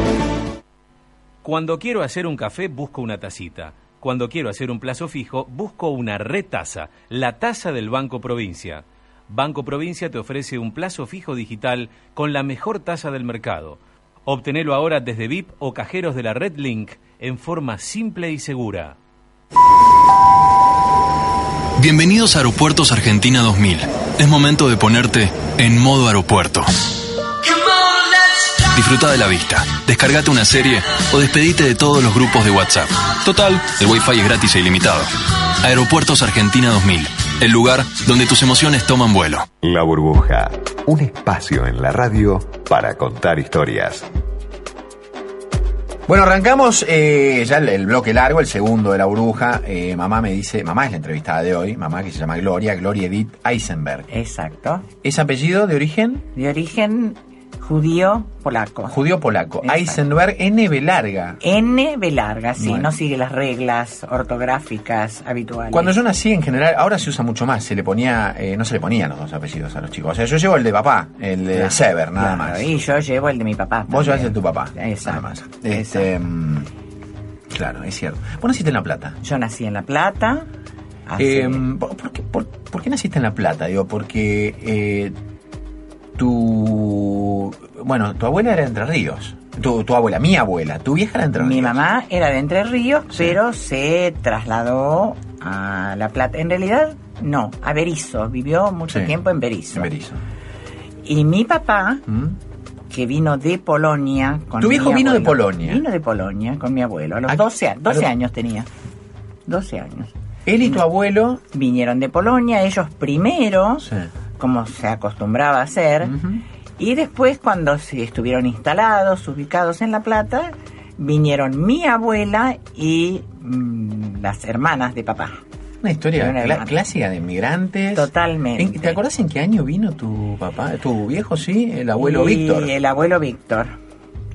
Cuando quiero hacer un café, busco una tacita. Cuando quiero hacer un plazo fijo, busco una retasa, la tasa del Banco Provincia. Banco Provincia te ofrece un plazo fijo digital con la mejor tasa del mercado. Obtenelo ahora desde VIP o cajeros de la Red Link en forma simple y segura. Bienvenidos a Aeropuertos Argentina 2000. Es momento de ponerte en modo aeropuerto. Disfruta de la vista, descargate una serie o despedite de todos los grupos de WhatsApp. Total, el Wi-Fi es gratis e ilimitado. Aeropuertos Argentina 2000, el lugar donde tus emociones toman vuelo. La burbuja, un espacio en la radio para contar historias. Bueno, arrancamos eh, ya el, el bloque largo, el segundo de la burbuja. Eh, mamá me dice, mamá es la entrevistada de hoy, mamá que se llama Gloria, Gloria Edith Eisenberg. Exacto. ¿Es apellido de origen? De origen judío polaco. Judío polaco. Exacto. Eisenberg, N B larga. N B larga, sí, Bueno. no sigue las reglas ortográficas habituales. Cuando yo nací en general, ahora se usa mucho más, se le ponía, eh, no se le ponían los dos apellidos a los chicos. O sea, yo llevo el de papá, el de Claro, Sever, nada claro, más. Y yo llevo el de mi papá. Vos llevas el de también. tu papá, Exacto. nada más. exacto. Este, mm, claro, es cierto. Vos naciste en La Plata. Yo nací en La Plata. hace- Eh, ¿por, por qué, por- por qué naciste en La Plata? Digo, porque eh, tu. Bueno, tu abuela era de Entre Ríos. Tu, tu abuela, mi abuela, tu vieja era de Entre Ríos. mi mamá era de Entre Ríos, pero se trasladó a La Plata. En realidad, no, a Berizo. Vivió mucho Sí. tiempo en Berizo. En Berizo. Y mi papá, ¿Mm? que vino de Polonia. Con Tu mi viejo vino de abuelo. Polonia. Ah, Vino de Polonia con mi abuelo. A los ¿A- 12, a- 12 a los- años tenía. 12 años. Él y tu abuelo. Vinieron de Polonia, ellos primero, Sí. como se acostumbraba a hacer. Ujú. Y después, cuando se estuvieron instalados, ubicados en La Plata, vinieron mi abuela y mm, las hermanas de papá. Una historia Una cla- hermana. clásica de inmigrantes. Totalmente. ¿En- ¿Te acordás en qué año vino tu papá? Tu viejo, sí, el abuelo Y Víctor. El abuelo Víctor.